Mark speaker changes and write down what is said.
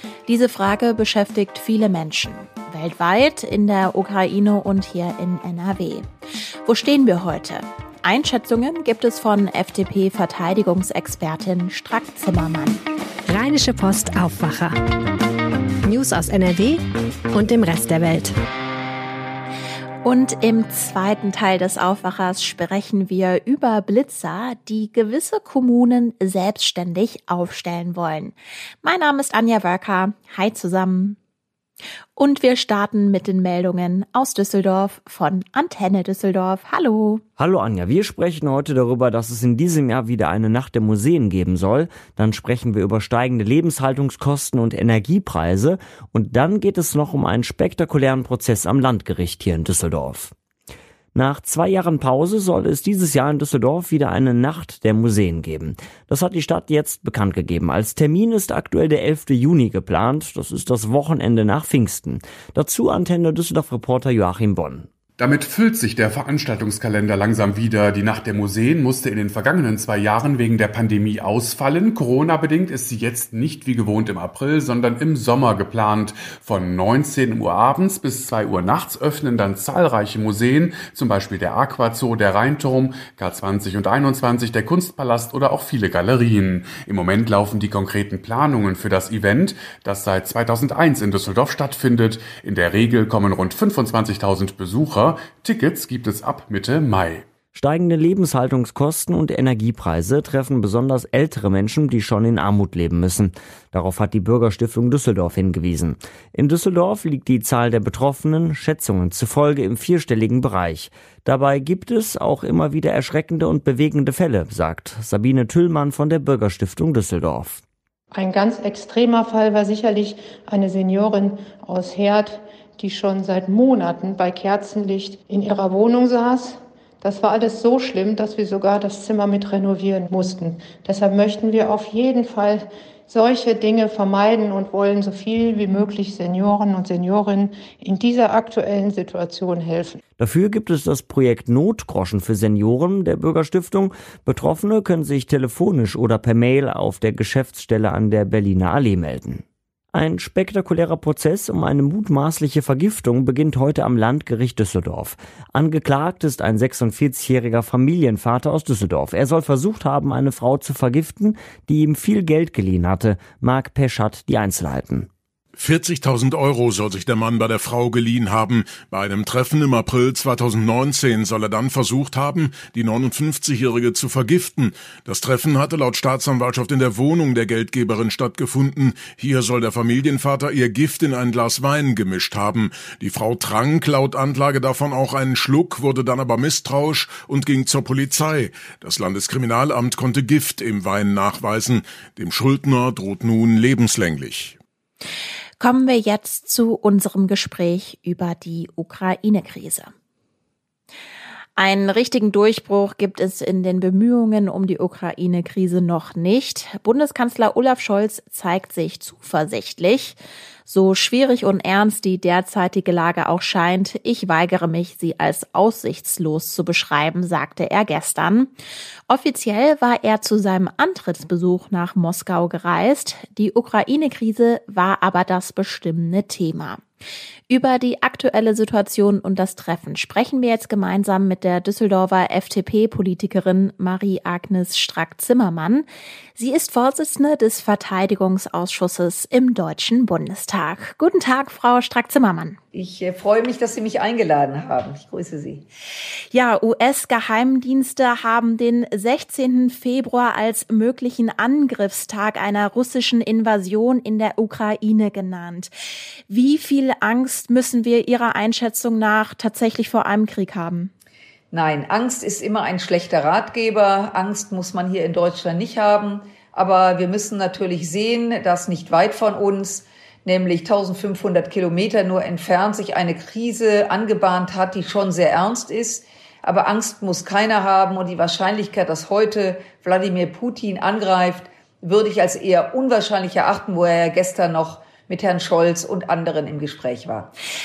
Speaker 1: Diese Frage beschäftigt viele Menschen weltweit, in der Ukraine und hier in NRW. Wo stehen wir heute? Einschätzungen gibt es von FDP-Verteidigungsexpertin Strack Zimmermann.
Speaker 2: Rheinische Post Aufwacher. News aus NRW und dem Rest der Welt.
Speaker 1: Und im zweiten Teil des Aufwachers sprechen wir über Blitzer, die gewisse Kommunen selbstständig aufstellen wollen. Mein Name ist Anja Wörker. Hi zusammen. Und wir starten mit den Meldungen aus Düsseldorf von Antenne Düsseldorf. Hallo.
Speaker 3: Hallo Anja, wir sprechen heute darüber, dass es in diesem Jahr wieder eine Nacht der Museen geben soll. Dann sprechen wir über steigende Lebenshaltungskosten und Energiepreise. Und dann geht es noch um einen spektakulären Prozess am Landgericht hier in Düsseldorf. Nach zwei Jahren Pause soll es dieses Jahr in Düsseldorf wieder eine Nacht der Museen geben. Das hat die Stadt jetzt bekannt gegeben. Als Termin ist aktuell der 11. Juni geplant. Das ist das Wochenende nach Pfingsten. Dazu Antenne Düsseldorf Reporter Joachim Bonn.
Speaker 4: Damit füllt sich der Veranstaltungskalender langsam wieder. Die Nacht der Museen musste in den vergangenen zwei Jahren wegen der Pandemie ausfallen. Corona-bedingt ist sie jetzt nicht wie gewohnt im April, sondern im Sommer geplant. Von 19 Uhr abends bis 2 Uhr nachts öffnen dann zahlreiche Museen, zum Beispiel der Aquazoo, der Rheinturm, K20 und 21, der Kunstpalast oder auch viele Galerien. Im Moment laufen die konkreten Planungen für das Event, das seit 2001 in Düsseldorf stattfindet. In der Regel kommen rund 25.000 Besucher Tickets gibt es ab Mitte Mai.
Speaker 3: Steigende Lebenshaltungskosten und Energiepreise treffen besonders ältere Menschen, die schon in Armut leben müssen. Darauf hat die Bürgerstiftung Düsseldorf hingewiesen. In Düsseldorf liegt die Zahl der Betroffenen Schätzungen zufolge im vierstelligen Bereich. Dabei gibt es auch immer wieder erschreckende und bewegende Fälle, sagt Sabine Tüllmann von der Bürgerstiftung Düsseldorf.
Speaker 5: Ein ganz extremer Fall war sicherlich eine Seniorin aus Herd, die schon seit Monaten bei Kerzenlicht in ihrer Wohnung saß. Das war alles so schlimm, dass wir sogar das Zimmer mit renovieren mussten. Deshalb möchten wir auf jeden Fall solche Dinge vermeiden und wollen so viel wie möglich Senioren und Seniorinnen in dieser aktuellen Situation helfen.
Speaker 3: Dafür gibt es das Projekt Notgroschen für Senioren der Bürgerstiftung. Betroffene können sich telefonisch oder per Mail auf der Geschäftsstelle an der Berliner Allee melden. Ein spektakulärer Prozess um eine mutmaßliche Vergiftung beginnt heute am Landgericht Düsseldorf. Angeklagt ist ein 46-jähriger Familienvater aus Düsseldorf. Er soll versucht haben, eine Frau zu vergiften, die ihm viel Geld geliehen hatte. Marc Pesch hat die Einzelheiten.
Speaker 6: 40.000 Euro soll sich der Mann bei der Frau geliehen haben. Bei einem Treffen im April 2019 soll er dann versucht haben, die 59-Jährige zu vergiften. Das Treffen hatte laut Staatsanwaltschaft in der Wohnung der Geldgeberin stattgefunden. Hier soll der Familienvater ihr Gift in ein Glas Wein gemischt haben. Die Frau trank laut Anklage davon auch einen Schluck, wurde dann aber misstrauisch und ging zur Polizei. Das Landeskriminalamt konnte Gift im Wein nachweisen. Dem Schuldner droht nun lebenslänglich.
Speaker 1: Kommen wir jetzt zu unserem Gespräch über die Ukraine-Krise. Einen richtigen Durchbruch gibt es in den Bemühungen um die Ukraine-Krise noch nicht. Bundeskanzler Olaf Scholz zeigt sich zuversichtlich. So schwierig und ernst die derzeitige Lage auch scheint, ich weigere mich, sie als aussichtslos zu beschreiben, sagte er gestern. Offiziell war er zu seinem Antrittsbesuch nach Moskau gereist. Die Ukraine-Krise war aber das bestimmende Thema. Über die aktuelle Situation und das Treffen sprechen wir jetzt gemeinsam mit der Düsseldorfer FDP-Politikerin Marie-Agnes Strack-Zimmermann. Sie ist Vorsitzende des Verteidigungsausschusses im Deutschen Bundestag. Guten Tag, Frau Strack-Zimmermann.
Speaker 7: Ich äh, freue mich, dass Sie mich eingeladen haben. Ich grüße Sie.
Speaker 1: Ja, US-Geheimdienste haben den 16. Februar als möglichen Angriffstag einer russischen Invasion in der Ukraine genannt. Wie viel Angst müssen wir Ihrer Einschätzung nach tatsächlich vor einem Krieg haben?
Speaker 7: Nein, Angst ist immer ein schlechter Ratgeber. Angst muss man hier in Deutschland nicht haben. Aber wir müssen natürlich sehen, dass nicht weit von uns nämlich 1500 Kilometer nur entfernt, sich eine Krise angebahnt hat, die schon sehr ernst ist. Aber Angst muss keiner haben und die Wahrscheinlichkeit, dass heute Wladimir Putin angreift, würde ich als eher unwahrscheinlich erachten, wo er ja gestern noch mit Herrn Scholz und anderen im Gespräch war.